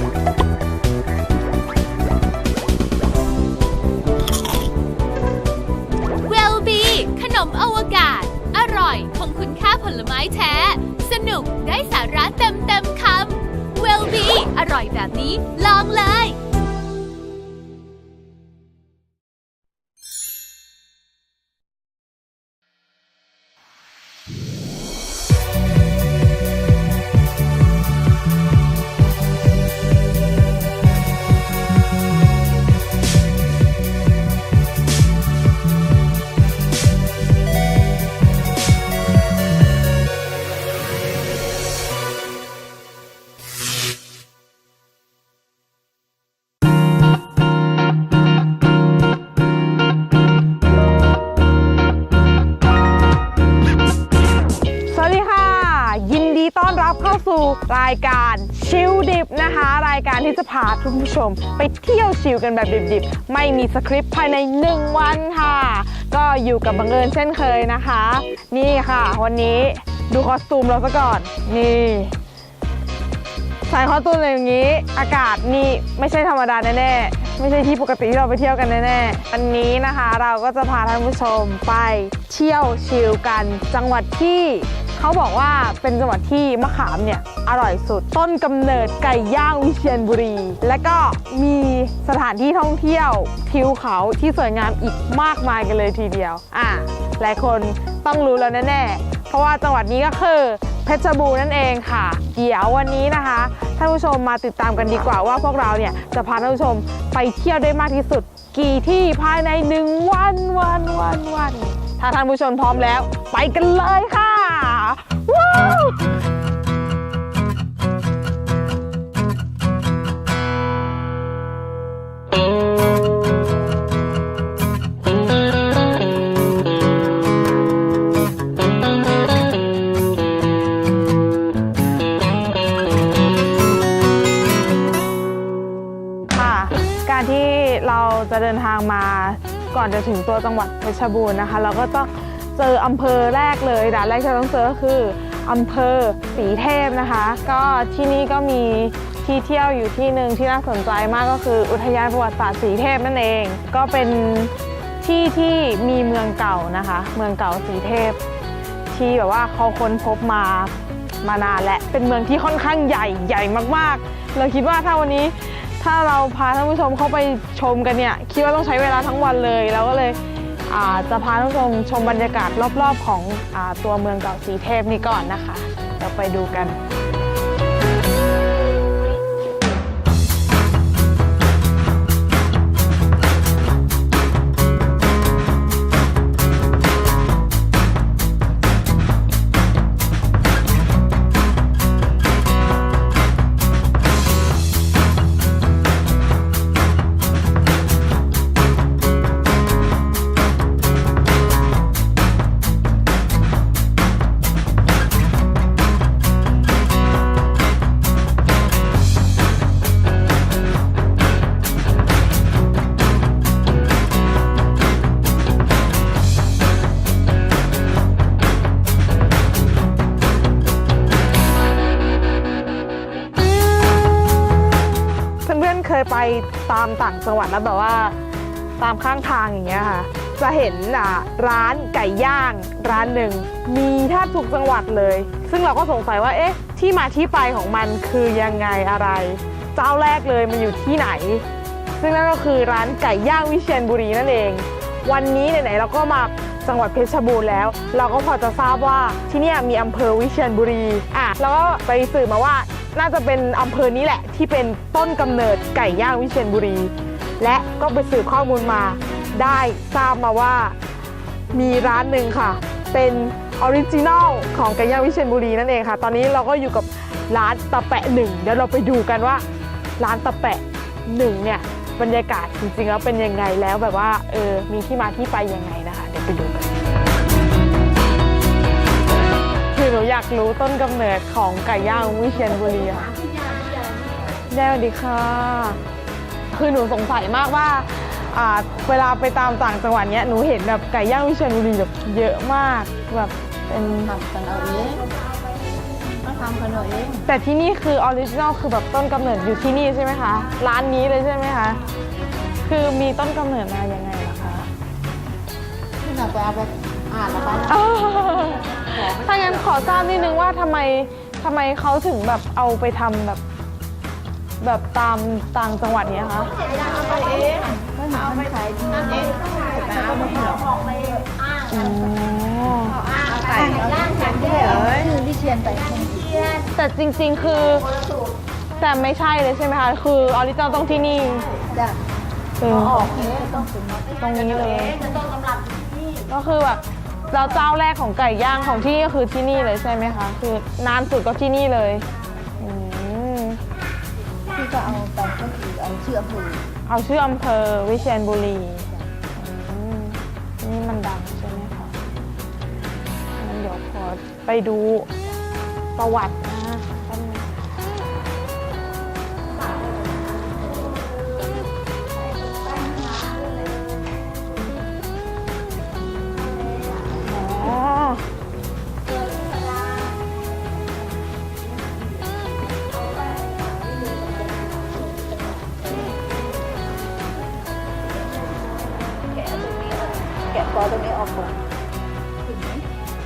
เวลบีขนมอวกาศ อร่อยคงคุณค่าผลไม้แท้ สนุกได้สาระเต็มเต็มคำเวลบีอร่อยแบบนี้ ลองเลย เข้าสู่รายการชิลดิบนะคะ รายการที่จะพาทุกผู้ชม ไปเที่ยวชิลกันแบบดิบๆ ไม่มีสคริปต์ภายใน 1 วันค่ะ ก็อยู่กับบังเอิญเช่นเคยนะคะ นี่ค่ะ วันนี้ดูคอสตูมเราซะก่อน นี่ใส่คอสตูมอย่างนี้ อากาศนี่ไม่ใช่ธรรมดาแน่ๆ ไม่ใช่ที่ปกติที่เราไปเที่ยวกันแน่ๆอันนี้นะคะเราก็จะพาท่านผู้ชมไปเที่ยวชิลกัน จังหวัดที่เขาบอกว่าเป็นจังหวัดที่มะขามเนี่ยอร่อยสุด ต้นกำเนิดไก่ย่างวิเชียรบุรี และก็มีสถานที่ท่องเที่ยวทิวเขาที่สวยงามอีกมากมายกันเลยทีเดียว อะหลายคนต้องรู้แล้วแน่ๆเพราะว่าจังหวัดนี้ก็คือ เพชรบูรณ์นั่นเองค่ะ เดี๋ยววันนี้นะคะท่านผู้ชมมาติดตามกันดีกว่าว่าพวกเราเนี่ยจะพาท่านผู้ชมไปเที่ยวได้มากที่สุด กี่ที่ภายในหนึ่งวันวันวันวันถ้าท่านผู้ชมพร้อมแล้ว ไปกันเลยค่ะว้าว จะถึงตัวจังหวัดเพชรบูรณ์นะคะ เราก็ต้องเจออำเภอแรกเลยด่านแรกที่เราต้องเจอก็คืออำเภอสีเทพนะคะ ก็ที่นี่ก็มีที่เที่ยวอยู่ที่หนึ่งที่น่าสนใจมากก็คืออุทยานประวัติศาสตร์สีเทพนั่นเอง ก็เป็นที่ที่มีเมืองเก่านะคะ เมืองเก่าสีเทพ ที่แบบว่าเขาค้นพบมามานานและเป็นเมืองที่ค่อนข้างใหญ่ใหญ่มากๆ เราคิดว่าถ้าวันนี้ ถ้าเราพาท่านผู้ชมเข้าไปชมกันเนี่ยคิดว่าต้องใช้เวลาทั้งวันเลยเราก็เลยจะพาท่านผู้ชมชมบรรยากาศรอบๆ ของอตัวเมืองเก่าสีเทพนี้ก่อนนะคะ เราไปดูกัน ตามต่างจังหวัดแล้วแบบว่า ตามข้างทางอย่างเงี้ยค่ะ จะเห็นอะร้านไก่ย่างร้านหนึ่งมีแทบทุกจังหวัดเลย ซึ่งเราก็สงสัยว่าเอ๊ะที่มาที่ไปของมันคือยังไงอะไร เจ้าแรกเลยมันอยู่ที่ไหน ซึ่งนั่นก็คือร้านไก่ย่างวิเชียรบุรีนั่นเอง วันนี้ไหนๆเราก็มาจังหวัดเพชรบูรณ์แล้ว เราก็พอจะทราบว่าที่นี่มีอำเภอวิเชียรบุรีอะแล้วก็ไปสืบมาว่า น่าจะเป็นอำเภอนี้แหละ ที่เป็นต้นกำเนิดไก่ย่างวิเชียรบุรี และก็ไปสืบข้อมูลมา ได้ทราบมาว่ามีร้านหนึ่งค่ะ เป็นออริจินัลของไก่ย่างวิเชียรบุรีนั่นเองค่ะ ตอนนี้เราก็อยู่กับร้านตะแปะหนึ่งเดี๋ยวเราไปดูกันว่า ร้านตะแปะหนึ่งเนี่ยบรรยากาศจริงๆแล้วเป็นยังไงแล้วแบบว่าเออมีที่มาที่ไปยังไงนะคะ เดี๋ยวไปดู คือหนูอยากรู้ต้นกำเนิดของไก่ย่างวิเชียรบุรีอะค่ะแย่สวัสดีค่ะ คือหนูสงสัยมากว่าอ่า เวลาไปตามต่างจังหวัดเนี้ยหนูเห็นแบบไก่ย่างวิเชียรบุรีแบบเยอะมากแบบเป็นทำกันเอาเองก็ทำกันเอาเองแต่ที่นี่คือออริจินอลคือแบบต้นกำเนิดอยู่ที่นี่ใช่ไหมคะ ร้านนี้เลยใช่ไหมคะ คือมีต้นกำเนิดมายังไงล่ะคะที่เราไปเอาไปอ่านแล้วไปอ้าว ถ้างั้นขอทราบนิดนึงว่าทำไมทำไมเขาถึงแบบเอาไปทำแบบ แบบตามต่างจังหวัดเนี้ยคะเอาไปเองก็หาไปขายที่นั่นเองไปเอาไปหาอ๋อไก่ย่างฉันที่เหรอคือวิเชียนไปแต่จริงๆคือ แต่ไม่ใช่เลยใช่ไหมคะ คือออริจินอลต้องที่นี่จะเออออกนี้ต้องถึงตรงนี้เลย ก็คือแบบ เราเจ้าแรกของไก่ย่างของที่นี่ก็คือที่นี่เลยใช่ไหมคะ คือนานสุดก็ที่นี่เลยอืมที่จะเอาไปก็คือเอาเชือกผูกเอาชื่ออำเภอวิเชียรบุรีอืมนี่มันดังใช่ไหมคะงั้นเดี๋ยวขอไปดูประวัตินะ อตรงนี้ออกก่อน